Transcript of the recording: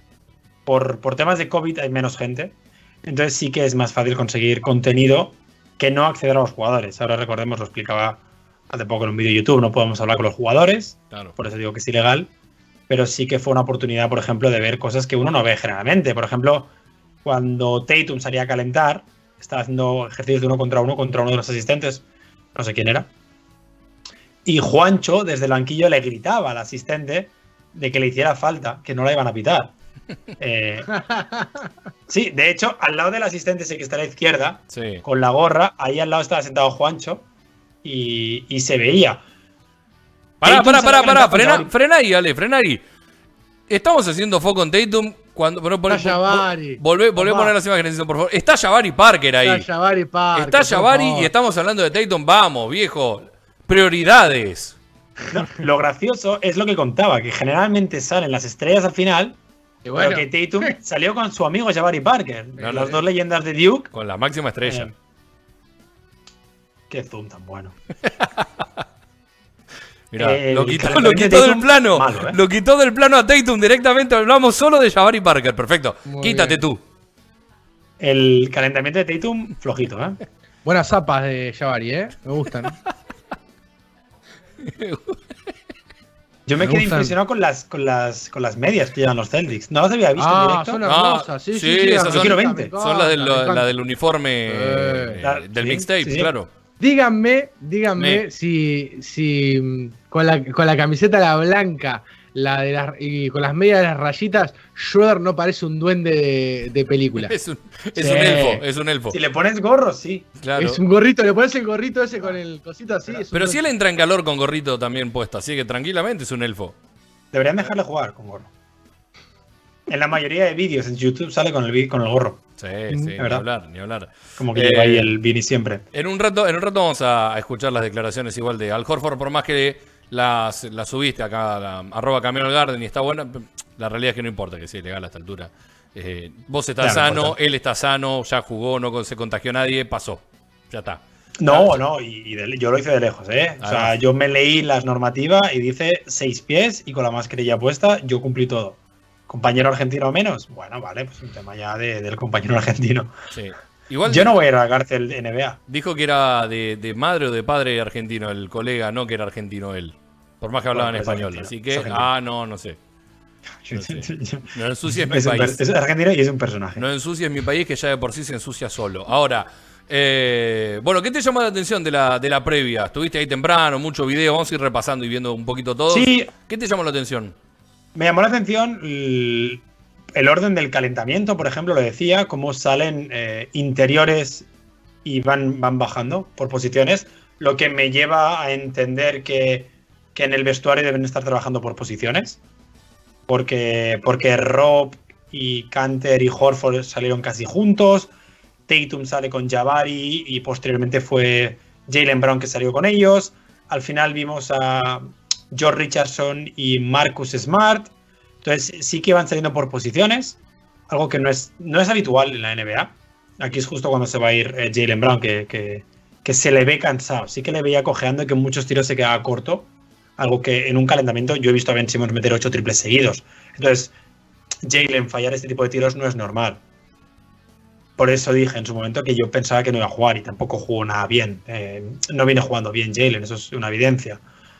por, por temas de COVID hay menos gente. Entonces sí que es más fácil conseguir contenido que no acceder a los jugadores. Ahora recordemos, lo explicaba hace poco en un vídeo de YouTube, no podemos hablar con los jugadores, Claro. por eso digo que es ilegal, pero sí que fue una oportunidad, por ejemplo, de ver cosas que uno no ve generalmente. Por ejemplo, cuando Tatum salía a calentar, estaba haciendo ejercicios de uno contra uno contra uno de los asistentes, no sé quién era, y Juancho desde el banquillo le gritaba al asistente de que le hiciera falta, que no la iban a pitar. Eh, sí, de hecho, al lado del asistente, ese que está a la izquierda, Sí. con la gorra, ahí al lado estaba sentado Juancho y, y se veía. Pará, Tatum pará, pará, pará, frena, frena ahí, Ale, frena ahí. Estamos haciendo foco en Tatum cuando. Pero, Está Jabari. Volvé, volvé a poner las imágenes, por favor. Está Jabari Parker ahí. Está Jabari Parker, Está Jabari y estamos hablando de Tatum. Vamos, viejo. Prioridades. No, lo gracioso es lo que contaba, que generalmente salen las estrellas al final, Y bueno, pero que Tatum salió con su amigo Jabari Parker, No, las no, dos leyendas de Duke. Con la máxima estrella. Eh, qué zoom tan bueno. Mirá, eh, lo quitó, lo quitó de del plano. malo, ¿eh? Lo quitó del plano a Tatum directamente. Hablamos solo de Jabari Parker. Perfecto. Muy Quítate bien. tú. El calentamiento de Tatum, flojito, ¿eh? buenas zapas de Jabari, ¿eh? Me gustan. Yo me, Me quedé gustan. impresionado con las, con, las, con las medias que llevan los Celtics. ¿No las había visto en Ah, directo? son Ah, hermosas. Sí, sí, sí, sí. esas me son- encanta, Quiero me 20. Son las del, la uniforme Eh, del sí, mixtape, sí, sí. claro. Díganme, díganme Me. si, si con, la, con la camiseta la blanca la de las, y con las medias de las rayitas, Schroeder no parece un duende de, de película. Es un, es Sí. un elfo, es un elfo. Si le pones gorro, sí. Claro. Es un gorrito, le pones el gorrito ese con el cosito así. es un Pero si él entra en calor con gorrito también puesto, así que tranquilamente es un elfo. Deberían dejarle jugar con gorro. En la mayoría de vídeos en YouTube sale con el, con el gorro. Sí, sí, ni verdad. hablar, ni hablar. Como que Eh, lleva ahí el Vini siempre. En un rato, en un rato vamos a, a escuchar las declaraciones igual de Al Horford, por más que las subiste acá a la, arroba Camino al Garden y está buena, la realidad es que no importa que sea ilegal a esta altura. Eh, vos estás no sano, importa. él está sano, ya jugó, no se contagió nadie, pasó. Ya está. No, no, y, de- yo lo hice de lejos, ¿eh? O sea, yo me leí las normativas y dice seis pies y con la mascarilla puesta yo cumplí todo. ¿Compañero argentino menos? Bueno, vale, pues un tema ya de- del compañero argentino. Sí. Igual Yo no voy a ir a la cárcel NBA. dijo que era de, de madre o de padre argentino el colega, no que era argentino él. Por más que hablaba Bueno, en pues español. Así que, ah, no, no sé. No sé. No ensucies mi país. es argentino y es un personaje. No ensucies mi país que ya de por sí se ensucia solo. Ahora, eh, bueno, ¿qué te llamó la atención de la, de la previa? Estuviste ahí temprano, mucho video, vamos a ir repasando y viendo un poquito todo. Sí. ¿Qué te llamó la atención? Me llamó la atención el, orden del calentamiento, por ejemplo, lo decía, cómo salen eh, interiores y van, van bajando por posiciones, lo que me lleva a entender que, que en el vestuario deben estar trabajando por posiciones, porque, porque Rob y Canter y Horford salieron casi juntos, Tatum sale con Jabari y posteriormente fue Jalen Brown que salió con ellos, al final vimos a George Richardson y Marcus Smart. Entonces sí que van saliendo por posiciones, algo que no es, no es habitual en la NBA. Aquí es justo cuando se va a ir eh, Jalen Brown, que, que- se le ve cansado. Sí que le veía cojeando y que muchos tiros se quedaba corto. Algo que en un calentamiento yo he visto a Ben Simmons meter ocho triples seguidos. Entonces, Jalen fallar este tipo de tiros no es normal. Por eso dije en su momento que yo pensaba que no iba a jugar y tampoco jugó nada bien. Eh, no viene jugando bien Jalen, eso es una evidencia.